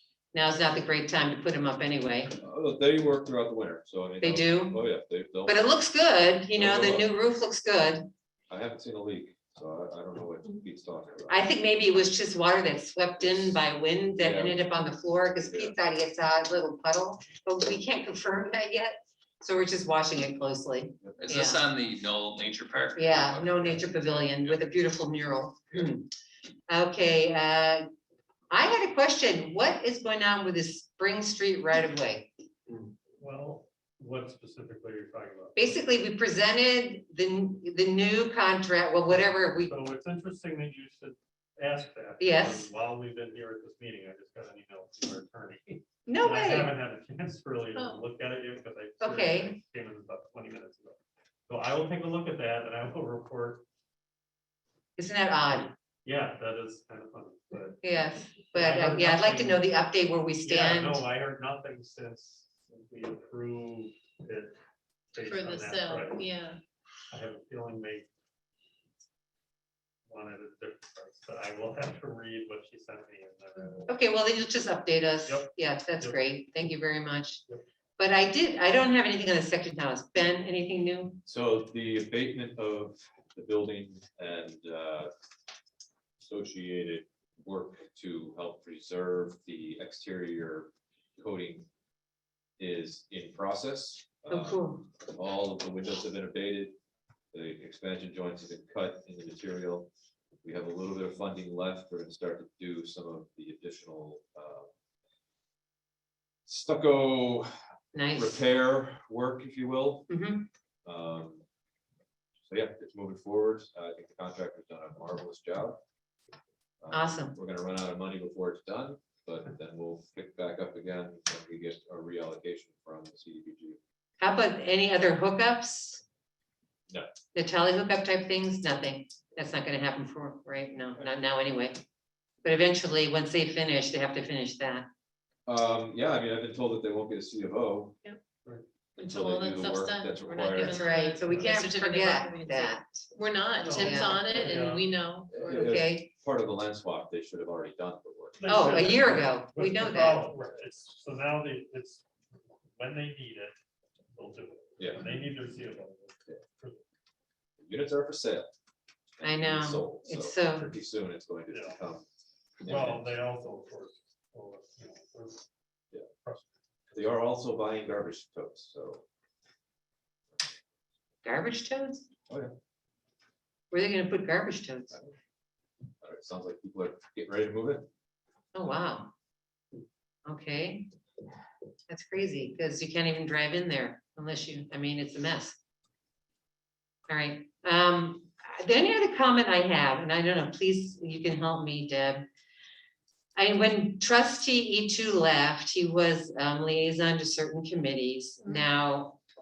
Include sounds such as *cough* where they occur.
Now's not the great time to put them up anyway, Oh, They work throughout the winter, so I mean. They they'll- do? Oh, yeah, they, they'll, but it looks good, you know, the Well, new roof looks good. I haven't seen a leak, so I, I don't know what Pete's talking about. Mm-hmm. I think maybe it was just water that swept in by wind that Yeah. ended up on the floor, because Yeah. Pete thought he saw a little puddle, but we can't confirm *laughs* that yet. So we're just watching it closely. Is this Yeah. on the Knoll Nature Park? Yeah, no nature pavilion with a beautiful mural. *clears throat* Okay, uh, I had a question. What is going on with this Spring Street right of way? Well, what specifically are you talking about? Basically, we presented the, the new contract, well, whatever we, So it's interesting that you should ask that. Yes. because While we've been here at this meeting, I just got an email from our attorney. *laughs* no And I way. haven't had a chance *laughs* really to Oh. look at it yet because I. seriously Okay. Came in about twenty minutes ago. So I will take a look at that and I will report. Isn't that odd? Yeah, that is kind of funny, but. Yes, I but uh, heard yeah, I'd like to nothing. know the update where we Yeah, stand. no, I heard nothing since we approved it. based For on the that, sale, right. yeah. I have a feeling they wanted a different price, but I will have to read what she sent me and then I will. Okay, well, then you'll just update us. Yep. Yeah, that's Yep. great. Thank you very much. Yep. But I did, I don't have anything on the second house. Ben, anything new? So the abatement of the building and uh, associated work to help preserve the exterior coating is in process. Oh, Uh, cool. All of the windows have been abated, the expansion joints have been cut in the material. We have a little bit of funding left, we're gonna start to do some of the additional uh, stucco Nice. repair work, if you will. Mhm. Um, So yeah, it's moving forward. I think the contractor's done a marvelous job. Um, Awesome. We're gonna run out of money before it's done, but then we'll pick back up again when we get a reallocation from the CDBG. How about any other hookups? No. The tally hookup type things? Nothing. That's not gonna happen for, right? No, not now anyway. But eventually, once they finish, they have to finish that. Um, yeah, I mean, I've been told that they won't get a C of O. Until they all do that the stuff's work done. that's We're not required. giving That's them right. the- So we the can't certificate of forget occupancy. that. We're not. Tim's Yeah. on it and Yeah. we know. Yeah. We're- Okay. Part of the land swap, they should have already done the work. Oh, a year ago. What's We know the that. problem? Right, it's- So now they, it's, when they need it, they'll do it. Yeah, When They need their CO. units are for sale. I know. Sold, It's so so- pretty soon it's going to Yeah. come. Well, they also, of course, will, you know, will- They are also buying garbage totes, so. Garbage totes? Oh, yeah. Where are they gonna put garbage totes? uh, It sounds like people are getting ready to move in. Oh, wow. Okay. That's crazy, because you can't even drive in there unless you, I mean, it's a mess. All right, um, the only other comment I have, and I don't know, please, you can help me, Deb. I, when trustee E two left, he was um, liaison to certain committees. Mhm. Now,